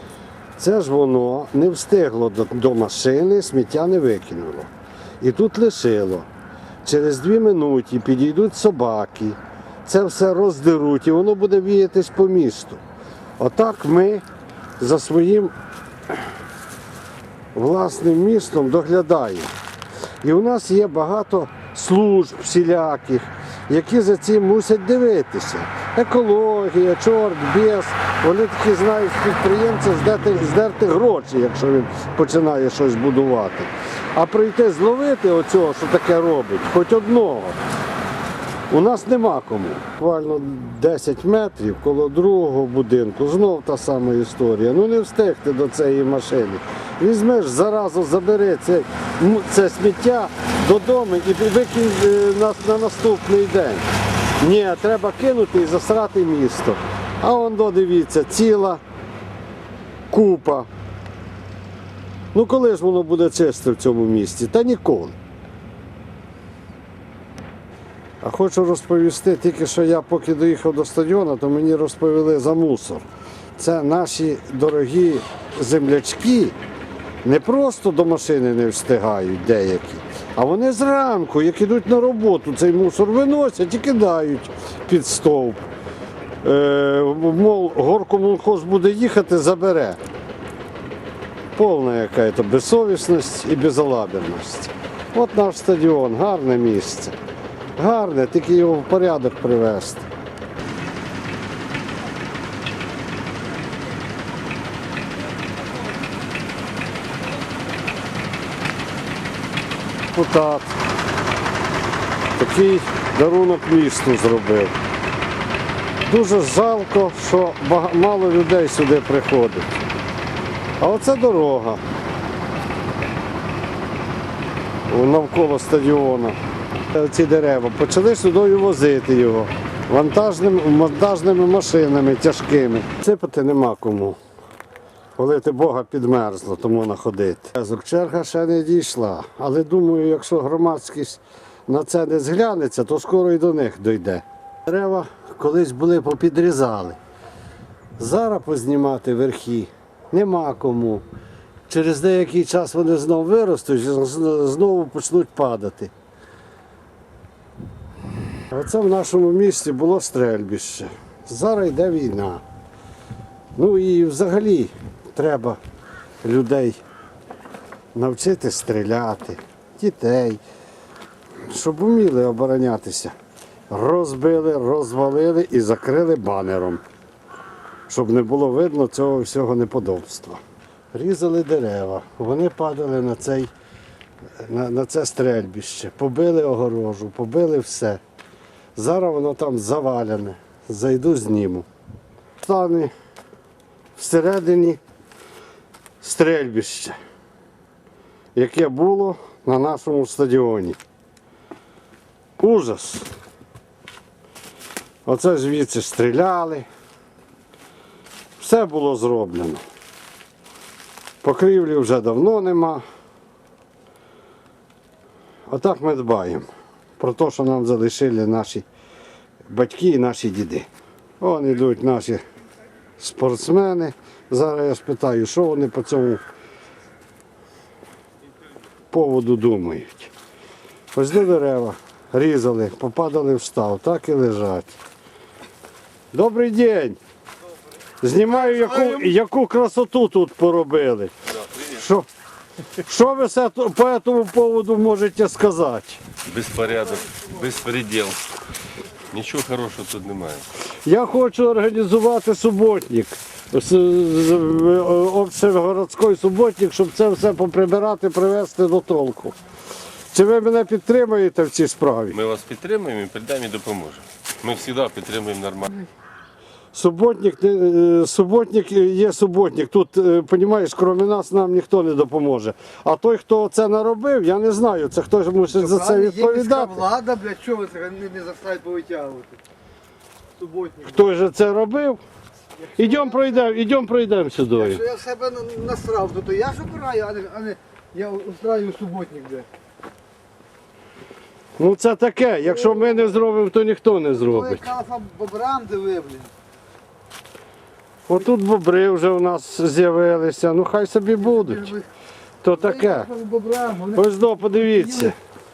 Це ж воно не встигло до, машини, сміття не викинуло. І тут лишило. Через дві минуті підійдуть собаки, це все роздеруть і воно буде віятись по місту. Отак ми за своїм власним містом доглядаємо. І у нас є багато служб всіляких, які за цим мусять дивитися. Екологія, чорт, біс. Вони такі знають підприємця здерти, здерти гроші, якщо він починає щось будувати. А прийти зловити оцього, що таке робить, хоч одного. У нас нема кому. Буквально 10 метрів коло другого будинку. Знов та сама історія. Ну не встигти до цієї машини. Візьмеш заразу, забери це, це сміття додому і викинь е, на, на наступний день. Ні, треба кинути і засрати місто. А он дивіться, ціла купа. Ну коли ж воно буде чисте в цьому місті? Та ніколи. А хочу розповісти, тільки що я поки доїхав до стадіону, то мені розповіли за мусор. Це наші дорогі землячки не просто до машини не встигають деякі, а вони зранку, як ідуть на роботу, цей мусор виносять і кидають під стовп. Е, мов, горкомунхоз буде їхати, забере. Повна яка безсовісність і безалаберність. От наш стадіон, гарне місце. Гарне, тільки його в порядок привести. Депутат такий дарунок місту зробив. Дуже жалко, що мало людей сюди приходить. А оце дорога навколо стадіону. Ці дерева почали сюди возити його вантажними, вантажними машинами тяжкими. Сипати нема кому. Полити Бога підмерзло, тому находити. Черга ще не дійшла, але думаю, якщо громадськість на це не зглянеться, то скоро і до них дойде. Дерева колись були попідрізали. Зараз познімати верхи нема кому. Через деякий час вони знову виростуть і знову почнуть падати. Оце в нашому місті було стрельбище. Зараз йде війна. Ну і взагалі треба людей навчити стріляти, дітей, щоб вміли оборонятися. Розбили, розвалили і закрили банером, щоб не було видно цього всього неподобства. Різали дерева, вони падали на, цей, на, на це стрельбище, побили огорожу, побили все. Зараз воно там завалене. Зайду зніму. Стане всередині стрельбище, яке було на нашому стадіоні. Ужас. Оце звідси стріляли. Все було зроблено. Покрівлі вже давно нема. Отак ми дбаємо про те, що нам залишили наші батьки і наші діди. Вон йдуть наші спортсмени. Зараз я спитаю, що вони по цьому поводу думають. Ось до дерева різали, попадали в став, так і лежать. Добрий день! Знімаю, яку, яку красоту тут поробили. Що, що ви по цьому поводу можете сказати? Безпорядок, безпреділ. Нічого хорошого тут немає. Я хочу організувати суботник. е, суботник, щоб це все поприбирати, привести до толку. Чи ви мене підтримуєте в цій справі? Ми вас підтримуємо і прийдемо і допоможемо. Ми завжди підтримуємо нормально. Суботник, е, суботник є суботник. Тут, розумієш, крім нас нам ніхто не допоможе. А той, хто це наробив, я не знаю. Це хтось мусить за це Правильно, Є відповідати. влада, блядь, що ви не, заставить повитягувати? Суботник. Хто ж це робив? Ідемо пройдемо, ідемо пройдемо сюди. Якщо я себе насрав, то, я ж обираю, а не, а не я устраю суботник, де. Ну це таке, якщо ми не зробимо, то ніхто не зробить. калафа бобрам диви, блін. Отут бобри вже у нас з'явилися, ну хай собі будуть. То таке. Ось до, подивіться.